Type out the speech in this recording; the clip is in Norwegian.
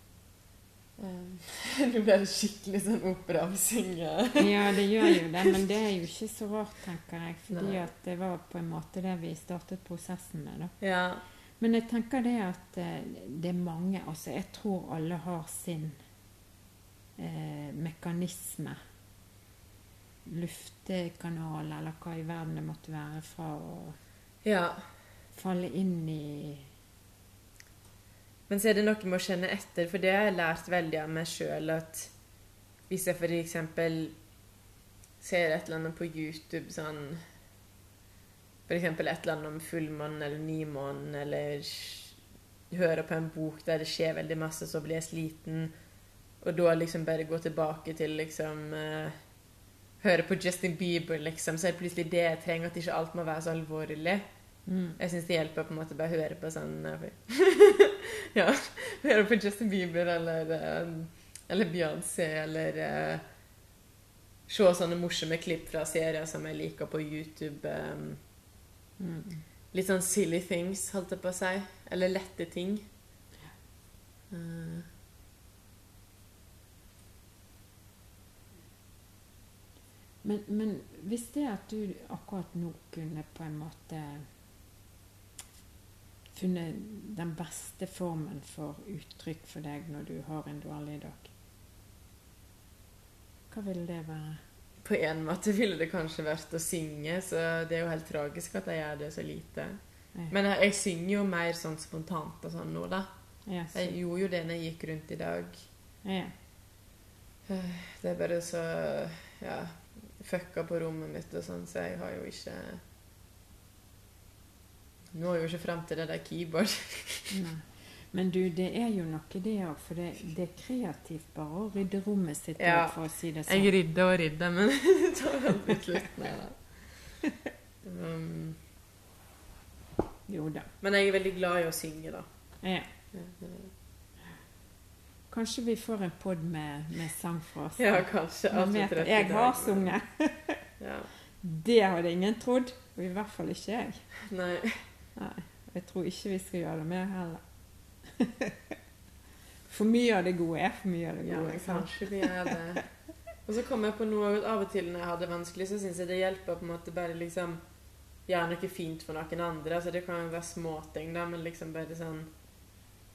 Um, Nå ble det skikkelig sånn oppramsing. ja, det gjør jo det, men det er jo ikke så rart, tenker jeg. Fordi Nei. at det var på en måte det vi startet prosessen med. da. Ja. Men jeg tenker det at eh, det er mange Altså, jeg tror alle har sin eh, mekanisme. Luftekanal, eller hva i verden det måtte være, fra å ja. falle inn i Men så er det noe med å kjenne etter, for det har jeg lært veldig av meg sjøl, at hvis jeg f.eks. ser et eller annet på YouTube sånn F.eks. et eller annet om fullmånen eller nymånen, eller hører på en bok der det skjer veldig masse, så blir jeg sliten, og da liksom bare gå tilbake til liksom uh, Høre på Justin Bieber, liksom, så er det plutselig det jeg trenger, at ikke alt må være så alvorlig. mm. Jeg syns det hjelper på en måte bare å høre på sånn eh, Ja, høre på Justin Bieber eller, eh, eller Beyoncé eller uh, Se sånne morsomme klipp fra serier som jeg liker på YouTube. eh, Mm. litt sånn silly things, holdt jeg på å si. Eller lette ting. Uh. Men, men hvis det at du akkurat nå kunne på en måte funnet den beste formen for uttrykk for deg når du har en dårlig dag, hva ville det være? På en måte ville det kanskje vært å synge, så det er jo helt tragisk at jeg gjør det så lite. Ja. Men jeg, jeg synger jo mer sånn spontant og sånn nå, da. Ja, så, Jeg gjorde jo det når jeg gikk rundt i dag. ja. Det er bare så ja, fucka på rommet mitt og sånn, så jeg har jo ikke Nå er jeg jo ikke fram til det der keyboard. Nei. Men du, det er jo noe det òg, for det, det er kreativt bare å rydde rommet sitt Ja. for å si det sånn. Jeg rydder og rydder, men det tar aldri slutt. Nei da. Um, Jo da. men jeg er veldig glad i å synge, da. Ja. Kanskje vi får en pod med, med sang fra oss. Ja, kanskje. Vet jeg har sunget. Ja. Det hadde ingen trodd. Og i hvert fall ikke jeg. Nei. Nei, jeg tror ikke vi skal gjøre det mer heller. For mye av det gode er for mye av det gode. Ja, kanskje vi er det. Og så kom jeg på noe at av og til når jeg har det vanskelig, så syns jeg det hjelper på en måte bare liksom gjøre noe fint for noen andre. Altså det kan jo være småting, da, men liksom bare sånn